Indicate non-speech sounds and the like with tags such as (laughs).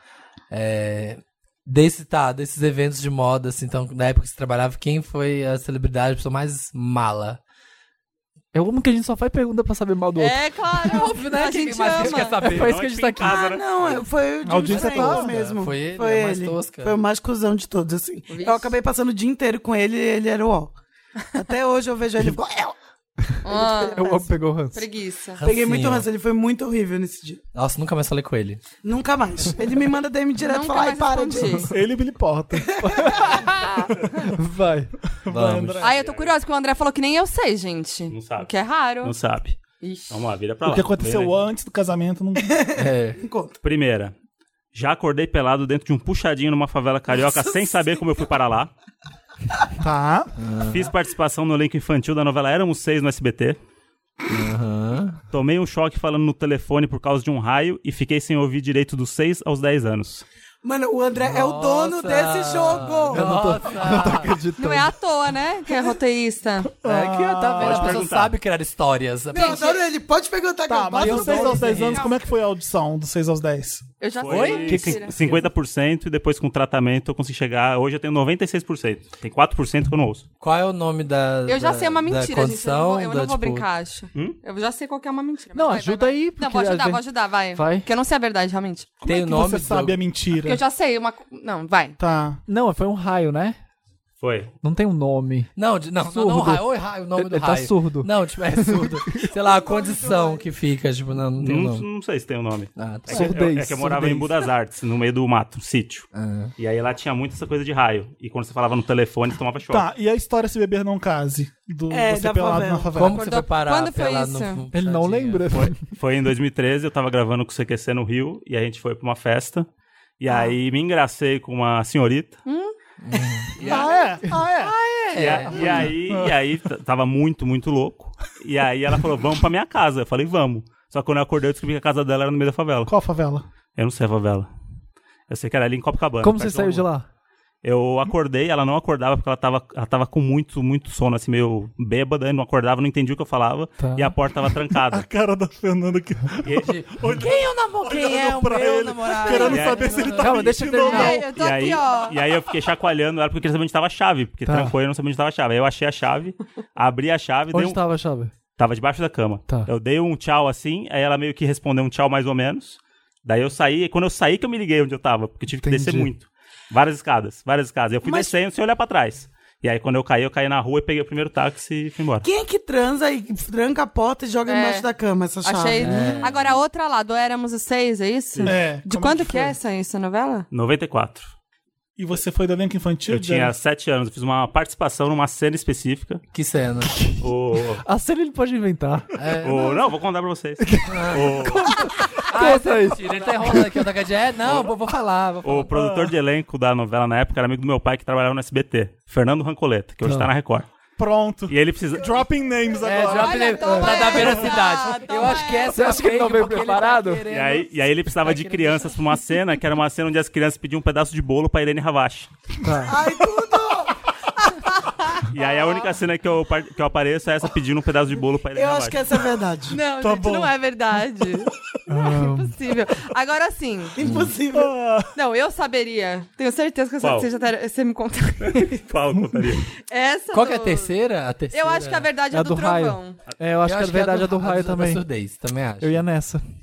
É, desse, tá, desses eventos de moda, assim, então, na época que você trabalhava, quem foi a celebridade, a pessoa mais mala? Eu amo que a gente só faz pergunta pra saber mal do outro. É, claro. óbvio, né? A gente mais ama. gente quer É saber? pra Não, isso que a gente tá aqui. casa, Ah, né? não, é- foi o A audiência James tá Franco tosca. mesmo. Foi ele, foi a mais tosca. Foi o mais cuzão de todos, assim. Vixe. Eu acabei passando o dia inteiro com ele e ele era o ó. Até hoje eu vejo ele e fico, "Eu". Ah, Eu amo pegou o Hans. preguiça. Peguei Rancinho. muito ranço, ele foi muito horrível nesse dia. Nossa, nunca mais falei com ele. Nunca mais. Ele me manda DM direto e Nunca fala, ai, mais para de... respondi. Ele e Billy Porter. Vai. Vamos. Ai, eu tô curiosa, porque o André falou que nem eu sei, gente. Não sabe. O que é raro. Não sabe. Ixi. Vamos lá, vira pra lá. O que aconteceu Primeira- antes do casamento não É. Primeira. Já acordei pelado dentro de um puxadinho numa favela carioca sem saber como eu fui para lá. tá. Fiz participação no elenco infantil da novela Éramos Seis no SBT. Tomei um choque falando no telefone por causa de um raio e fiquei sem ouvir direito dos 6 aos 10 anos. Mano, o André é o dono Nossa. desse jogo. Nossa! Não é à toa, né? Que é roteirista. É que tá Ah, vendo, Pode a pessoa perguntar. sabe criar histórias. Meu, eu adoro ele. Pode perguntar que Tá, eu mas boto dos no 6 aos bolso. 10 anos, como é que foi a audição dos 6 aos 10? Eu já Foi sei. que- mentira. 50% e depois com o tratamento eu consegui chegar. Hoje eu tenho 96%. Tem 4% que eu não ouço. Qual é o nome da. Eu já da- sei uma da mentira, gente. Eu não condição, vou, eu não da, vou tipo, brincar, acho. Eu já sei qual que é uma mentira. mas Não, vai, vai, ajuda vai. aí. Não, vou porque ajudar, às vou vezes- ajudar, vai. Vai. Porque eu não sei a verdade, realmente. Tem Como é o que nome você do... sabe a Porque mentira. eu já sei uma... co- Não, vai. Tá. Não, foi um raio, né? Foi. Não tem um nome. Não, de- não, não, não, Surdo. raio. Oi, raio, o nome Ele- do ele tá raio. surdo. Não, tipo, é surdo. sei lá, a condição que fica, tipo, não, não tem um Não, nome. não sei se tem o nome. Ah, tá. É que, eu- Surdez, é que eu morava em surdez. Budas Artes, no meio do mato, sítio. Ah. E aí lá tinha muito essa coisa de raio. E quando você falava no telefone, você tomava choque. Tá, e a história Se Beber Não Case? Do É, você da pelado favela. na favela. Como que você Quando- foi parar quando foi pelado isso? no- Ele não Tadinho. lembra. Foi em 2013, eu tava gravando com o CQC no Rio, e a gente foi pra uma festa. E aí me engracei com uma senhorita. Hum? Hum. Ah, é? Ah, é? E, a- e aí, e aí t- tava muito, muito louco. E aí ela falou, vamos pra minha casa. Eu falei, vamos. Só que quando eu acordei, eu descobri que a casa dela era no meio da favela. (laughs) Qual favela? Eu não sei a favela. Eu sei que era ali em Copacabana. Como você perto saiu do- de lá? Eu acordei, ela não acordava porque ela tava, ela tava com muito, muito sono, assim, meio bêbada, e não acordava, não entendia o que eu falava, Tá. e a porta tava trancada. Cara da Fernanda que. E- Quem eu namoro? Quem é o pra meu ele, namorado? Querendo é. saber se ele tá Calma, deixa eu mentindo ou terminar. não. É, eu tô e, aí, aqui, ó. e aí eu fiquei chacoalhando ela porque eu queria saber onde tava a chave, porque Tá. trancou e eu não sabia onde tava a chave. Aí eu achei a chave, abri a chave, dei Onde um... tá? tava a chave? tava debaixo da cama. Tá. Eu dei um tchau assim, aí ela meio que respondeu um tchau mais ou menos. Daí eu saí, e quando eu saí que eu me liguei onde eu tava, porque eu tive que Entendi. descer muito. Várias escadas, várias escadas. Eu fui Mas- descendo sem olhar pra trás. E aí quando eu caí, eu caí na rua e peguei o primeiro táxi e fui embora. Quem é que transa e tranca a porta e joga É. embaixo da cama essa chave? Achei. É. Agora, a outra lá, do Éramos os Seis, é isso? (laughs) É, De como quando que que é essa, essa novela? 94. E você foi do elenco infantil? Eu tinha Jana? sete anos, eu fiz uma participação numa cena específica. Que cena. O, A cena ele pode (laughs) inventar. o- não, vou contar pra vocês. Ah, essa é mentira. Ele tá enrolando aqui, eu tô com a de- É, não, vou, vou falar. Vou falar. O, o produtor de elenco da novela na época era amigo do meu pai que trabalhava no SBT, Fernando Rancoleta, que hoje tá na Record. Pronto. E ele precisa. Dropping names É, agora. drop Olha, name toma pra dar essa, veracidade. Eu toma acho que essa Você é a acha que ele não fake, veio porque preparado? Ele tá E querendo- aí, e aí ele precisava de crianças pra uma cena, que era uma cena onde as crianças pediam um pedaço de bolo pra Irene Havashi. Ai, tudo! (laughs) E aí a única cena que eu, par- que eu apareço é essa pedindo um pedaço de bolo pra ele Eu na acho que barba. essa é a verdade. Não, Tá gente, bom. não é (laughs) verdade. Não, é impossível. Agora sim. Impossível. Ah, Não, eu saberia. Tenho certeza que eu Qual? você, já tá- você me conta. (laughs) Qual, contaria? Essa Qual que é a do- terceira? A terceira? Eu acho que a verdade é, É do, do raio. trovão. É, eu acho que a verdade é do da raio também. surdez, também acho. Eu ia nessa.